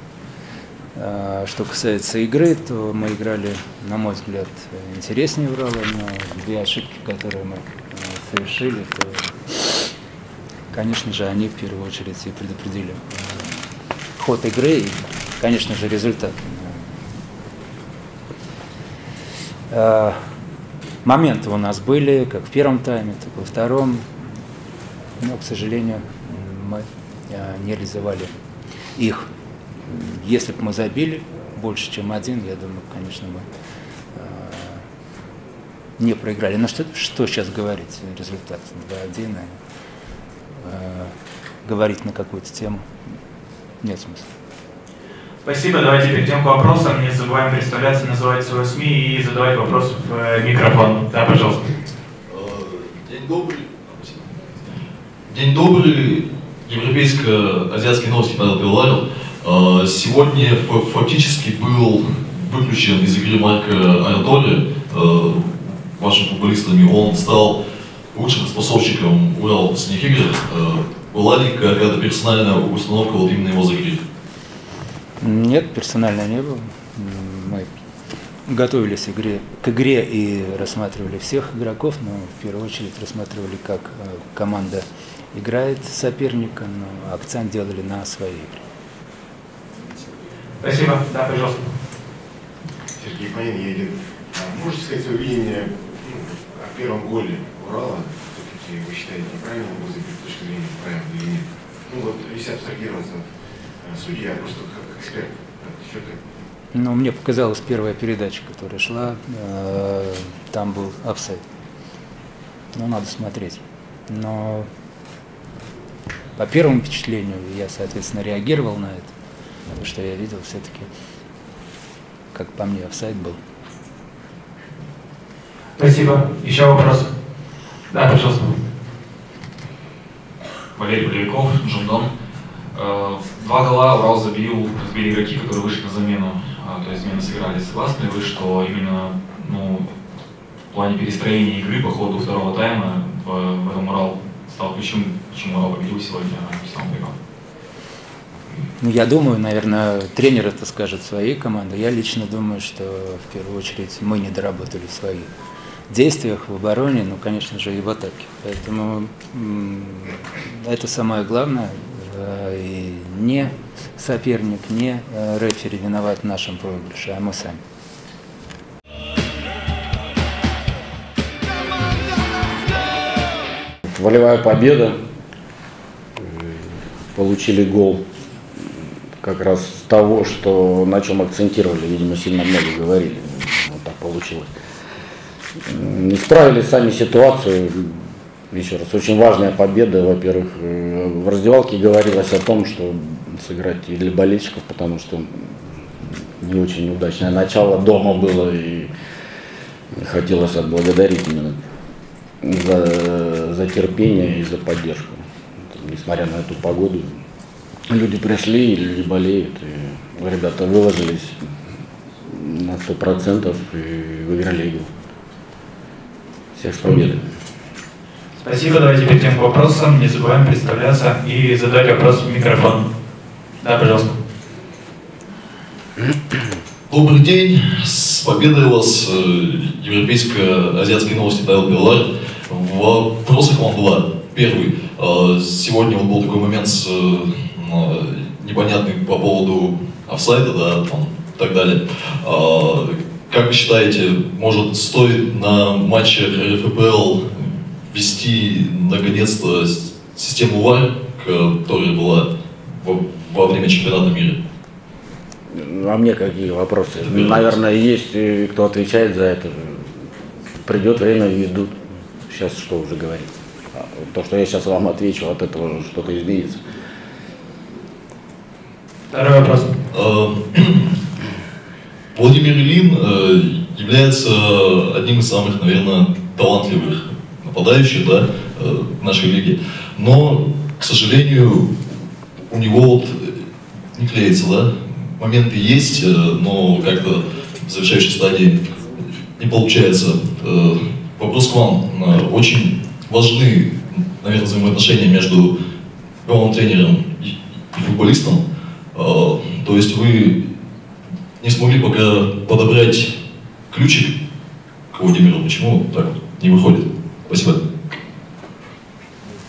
э, что касается игры, то мы играли, на мой взгляд, интереснее Урала, но две ошибки, которые мы э, совершили, то, конечно же, они в первую очередь и предопределили э, ход игры и, конечно же, результат. Моменты у нас были, как в первом тайме, так и во втором, но, к сожалению, мы э, не реализовали их. Если бы мы забили больше, чем один, я думаю, конечно, мы э, не проиграли. Но что, что сейчас говорить? Результат 2-1. Э, говорить на какую-то тему нет смысла. Спасибо. Давайте перейдем к вопросам. Не забываем представляться, называть свои СМИ и задавать вопросы в э, микрофон. Да, пожалуйста. Э, день добрый. День добрый. Европейско-азиатские новости Павел Беларев. Э, сегодня фактически был выключен из игры Марка Аратори вашими футболистами. Он стал лучшим способщиком Урал последних игр. Была ли какая-то персональная установка вот именно его закрыть? Нет, персонально не было. Мы готовились игре, к игре и рассматривали всех игроков, но в первую очередь рассматривали, как э, команда играет соперника, но акцент делали на своей игре. Спасибо. Да, пожалуйста. Сергей Панин, едет. А можете сказать свое видение ну, о первом голе Урала? Все-таки вы считаете неправильно был забит с точки зрения правильно или нет? Ну вот, если абстрагироваться от э, судьи, а просто как эксперт, что ты? Ну, мне показалась первая передача, которая шла, э, там был офсайд. Ну, надо смотреть. Но по первому впечатлению я, соответственно, реагировал на это, потому что я видел все-таки, как по мне, офсайд был. Спасибо. Еще вопрос? Да, пожалуйста. Валерий Полевиков, Джундон. Э, два гола Урал забил, забили игроки, которые вышли на замену, а, то есть замену сыграли. Согласны ли вы, что именно ну, в плане перестроения игры по ходу второго тайма в, в этом Урал стал ключом, почему Урал победил сегодня в самом игру? Ну, я думаю, наверное, тренер это скажет своей команде. Я лично думаю, что в первую очередь мы не доработали в действиях в обороне, ну, конечно же, и в атаке. Поэтому это самое главное. Э, и не соперник, не э, рефери виноват в нашем проигрыше, а мы сами. Волевая победа. Получили гол как раз с того, что на чем акцентировали, видимо, сильно много говорили. Вот так получилось. Исправили сами ситуацию, еще раз, очень важная победа, во-первых, э, в раздевалке говорилось о том, что сыграть и для болельщиков, потому что не очень удачное начало дома было, и хотелось отблагодарить именно за, за терпение и за поддержку. Несмотря на эту погоду, люди пришли, люди болеют, и ребята выложились на сто процентов и выиграли игру. Всех с победой! Спасибо. Давайте перейдем к вопросам. Не забываем представляться и задать вопрос в микрофон. Да, пожалуйста. Добрый день. С победой вас э, европейско-азиатские новости Павел Белар. Вопросы к вам два. Первый. Э, сегодня вот был такой момент с, э, непонятный по поводу офсайда, да, там, и так далее. Как вы считаете, может стоит на матчах РФПЛ ввести наконец-то систему ВАР, которая была во, во время чемпионата мира? А мне какие вопросы? Это Наверное, есть кто отвечает за это. Придет время, ведут. Сейчас что уже говорить? А, то, что я сейчас вам отвечу, от этого что-то изменится. Второй вопрос. Эм, Владимир Ильин э, является одним из самых, наверное, талантливых нападающий, да, э, нашей лиге. Но, к сожалению, у него вот не клеится, да, моменты есть, э, но как-то в завершающей стадии не получается. Э, вопрос к вам. Очень важны, наверное, взаимоотношения между главным тренером и, футболистом. Э, то есть вы не смогли пока подобрать ключик к Владимиру. Почему так не выходит? Спасибо.